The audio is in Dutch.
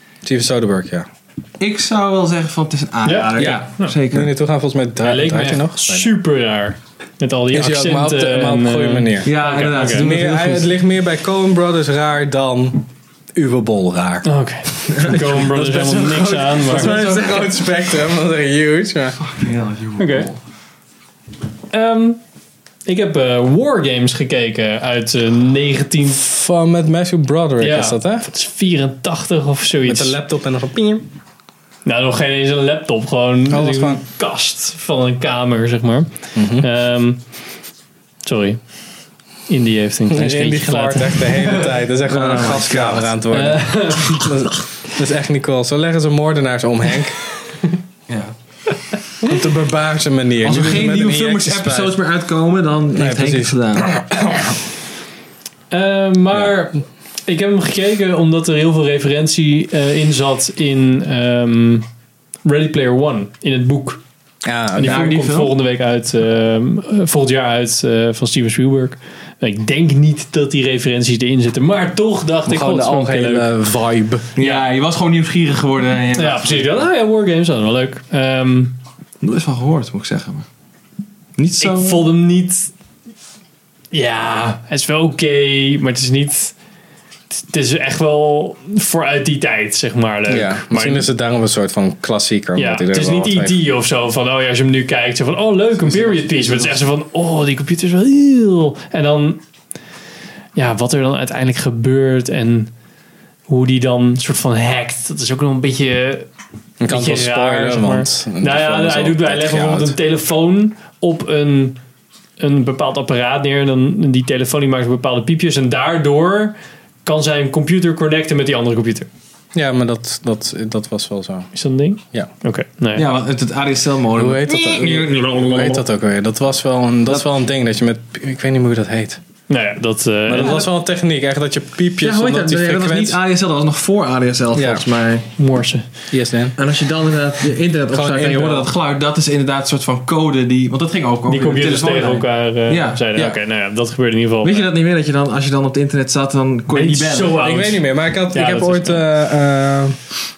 Steven Soderbergh, ja. ik zou wel zeggen van het is een aanrader. Ja? Ja. Nu zeker. je naartoe gaan, volgens mij Hij dra- leek me draait hij echt nog. super raar. Met al die Is hij ook, accenten. maar op, de, maar op en, een goede eh, manier. Ja, Oké, inderdaad. oké. Ze doen het Meer- heel hij- goed. het ligt meer bij Coen Brothers raar dan Uwe Bol raar. Oh, Oké. Coen Brothers best helemaal wel niks groot. aan. Maar... Dat is wel een groot spectrum, dat is huge. maar- Ja, joh. Oké. Ehm, ik heb eh Wargames gekeken uit eh, 19... Van met Matthew Broderick Ja, is dat, hè? Het is 84 of Met zoiets. een laptop en nog een piem. Nou, nog geen eens een laptop. Gewoon dat een is Oh, gewoon- Mhm. kast van een kamer, zeg maar. Ehm, sorry. Indie heeft een klein In die scheetje vaart gelaten. echt de hele tijd. Dat is echt gewoon een Oh my gaskamer God. aan het worden. dat, is, dat is echt niet cool. Zo leggen ze moordenaars om, Henk. Ja. Op de barbaarse manier. Als er Nu doen ze geen met nieuwe een filmers injectiespuit. episodes meer uitkomen, dan heeft Henk het precies. gedaan. Eh, maar ik heb hem gekeken omdat er heel veel referentie eh, in zat in ehm, Ready Player One. In het boek. Ja, En die ja, film die komt film? volgende week uit, ehm, eh, volgend jaar uit eh, van Steven Spielberg. Nou, Ik denk niet dat die referenties erin zitten, maar toch dacht ik gewoon de god, dat is wel een keer leuk. algehele vibe. Ja, je was gewoon nieuwsgierig geworden. En je Ja, dacht, precies. Ik dacht, ah ja, Wargames, dat is wel leuk. Ehm, Nooit van gehoord, moet ik zeggen. Maar niet zo. Ik vond hem niet. Ja, het is wel oké, maar het is niet. Het is echt wel vooruit die tijd, zeg maar. Leuk. Ja, maar misschien is het daarom een soort van klassieker. ja, omdat hij er het is wel niet wat mee- E.T. of zo. Van, oh ja, als je hem nu kijkt, zo van, oh leuk, een period piece. Maar het is echt zo van, oh, die computer is wel heel... En dan, ja, wat er dan uiteindelijk gebeurt en hoe die dan soort van hackt. Dat is ook nog een beetje Ik kan het wel beetje raar, spoilen, zeg maar. want... nou ja, hij, doet, hij legt bijvoorbeeld een telefoon op een, een bepaald apparaat neer. En dan, die telefoon die maakt bepaalde piepjes. En daardoor kan zijn computer connecten met die andere computer. Ja, maar dat, dat, dat was wel zo. Is dat een ding? Ja. Oké. nou nee. Ja, want het, het ADSL-modem. Hoe heet dat ook? Hoe heet dat ook weer? Dat was wel een, dat is wel een ding dat je met... Ik weet niet meer hoe dat heet. Nou ja, dat... eh, Maar dat was wel een techniek. Echt dat je piepjes... Ja, hoe heet omdat die dat? Nee, dat was frequent... niet ADSL, dat was nog voor ADSL volgens mij. Morse. ISDN. En als je dan inderdaad je internet opstart en je hoorde inbellen. dat geluid, dat is inderdaad een soort van code die... Want dat ging ook over Die de computers telefoon tegen heen. elkaar eh, Ja, zeiden, ja. oké, nou ja, dat gebeurde in ieder geval. Weet je dat niet meer? Dat je dan, als je dan op het internet zat, dan kon je Nee, niet bellen. zo oud. Ik weet niet meer, maar ik, had, Ja, ik heb dat is ooit eh, eh,